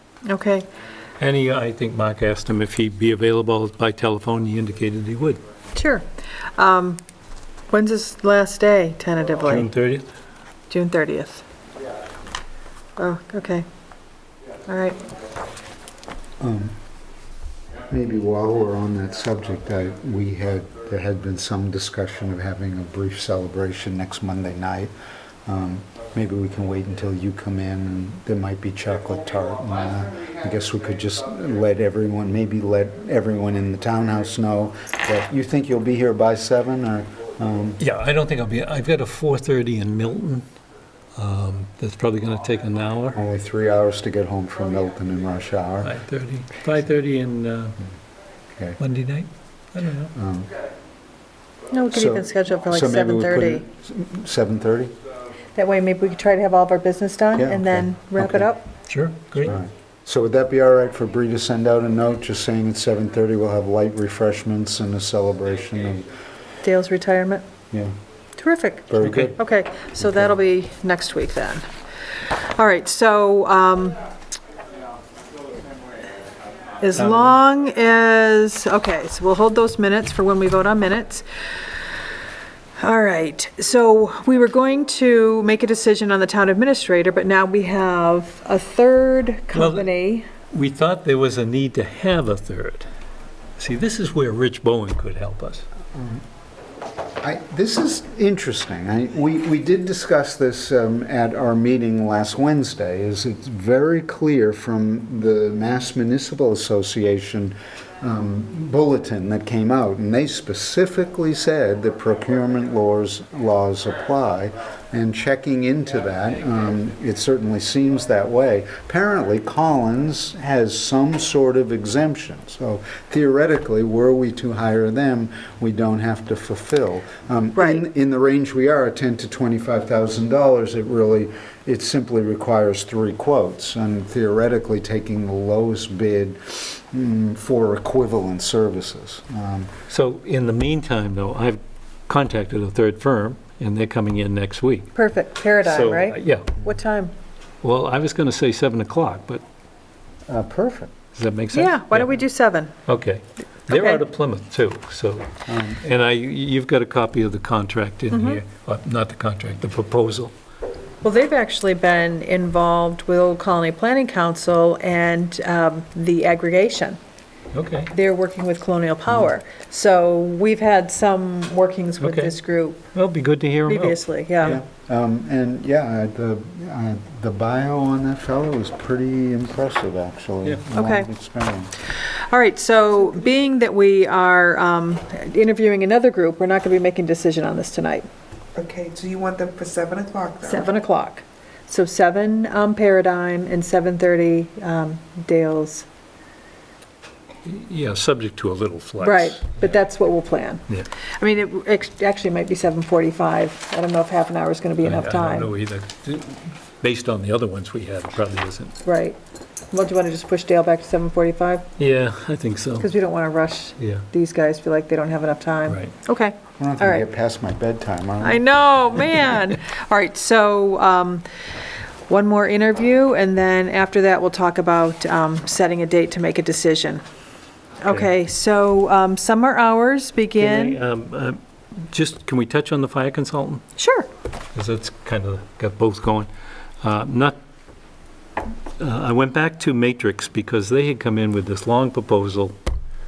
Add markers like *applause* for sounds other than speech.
Okay, And he, I think Mark asked him if he'd be available by telephone, he indicated he would. sure. Um, When's his last day June tentatively? 30th? June 30th? Oh, okay. All right. Maybe while we're on that subject, I, we had, there had been some discussion of having a brief celebration next Monday night. Um, Maybe we can wait until you come in, and there might be chocolate tart. and, uh, I guess we could just let everyone, maybe let everyone in the townhouse know that you think you'll be here by seven, or, um, Yeah, I don't think I'll be, I've got a 4:30 in Milton. um, That's probably going to take an hour. only three hours to get home from Milton in rush hour. 5:30, 5:30 in uh, Okay. Monday night? I don't know. Um, No, we could So- even schedule it for like so maybe we put 7:30. it- 7:30? That way, maybe we could try to have all of our business done Yeah, and then okay. wrap it Okay. up. Sure, great. All right. So would that be all right for Bree to send out a note just saying at 7:30 we'll have light refreshments and a celebration of, Dale's retirement. yeah, Terrific. very Okay. good. Okay, so that'll be next week then. All right, so um, as long as, okay, so we'll hold those minutes for when we vote on minutes. All right, so we were going to make a decision on the town administrator, but now we have a third company. We thought there was a need to have a third. See, this is where Rich Bowen could help us. I- This is interesting. I- We we did discuss this um, at our meeting last Wednesday, is it's very clear from the Mass Municipal Association um, bulletin that came out, and they specifically said that procurement laws, laws apply, and checking into that, um, it certainly seems that way. Apparently, Collins has some sort of exemption, so theoretically, were we to hire them, we don't have to fulfill. Um, in- Right. In the range we are, ten to twenty-five thousand dollars, it really, it simply requires three quotes, and theoretically, taking the lowest bid mm, for equivalent services. Um, So in the meantime, though, I've contacted a third firm, and they're coming in next week. Perfect, So, uh, Paradigm, right? Yeah, What time? well, I was going to say 7 o'clock, but uh, Perfect. does that make sense? Yeah, why don't we do seven? Okay. They're Okay. out of Plymouth, too, so, and I, you've got a copy of the contract Mm-hmm. in here, Uh, not the contract, the proposal. Well, they've actually been involved with Old Colony Planning Council and um, the aggregation. Okay. They're working with Colonial Power. So we've had some workings with Mm. Okay. this group Well, it'd be good to hear them out. previously, yeah. Yeah. Um, And yeah, I- the I- the bio on that fellow was pretty impressive, actually. Yeah. Long Okay. experience. All right, so being that we are um, interviewing another group, we're not going to be making a decision on this tonight. Okay, so you want them for seven o'clock though? 7 o'clock. So 7 um, Paradigm and 7:30 um, Dale's. Yeah, subject to a little flex. Right, but that's what we'll plan. Yeah. I mean, it ex- actually might be 7:45. I don't know if half an hour is going to be I- enough I don't time. know either. Based on the other ones we had, it probably isn't. Right. Well, do you want to just push Dale back to 7:45? Yeah, I think so. Because we don't want to rush Yeah, these guys, feel like they don't have enough time. right. Okay. We're not All going right. to get past my bedtime, are we? I know, man. *laughs* All right, so um, one more interview, and then after that, we'll talk about um, setting a date to make a decision. Okay, so um, summer hours Can I, begin. um, um, Just, can we touch on the fire consultant? Sure. Because that's kind of got both going. Uh, Not, uh, I went back to Matrix because they had come in with this long proposal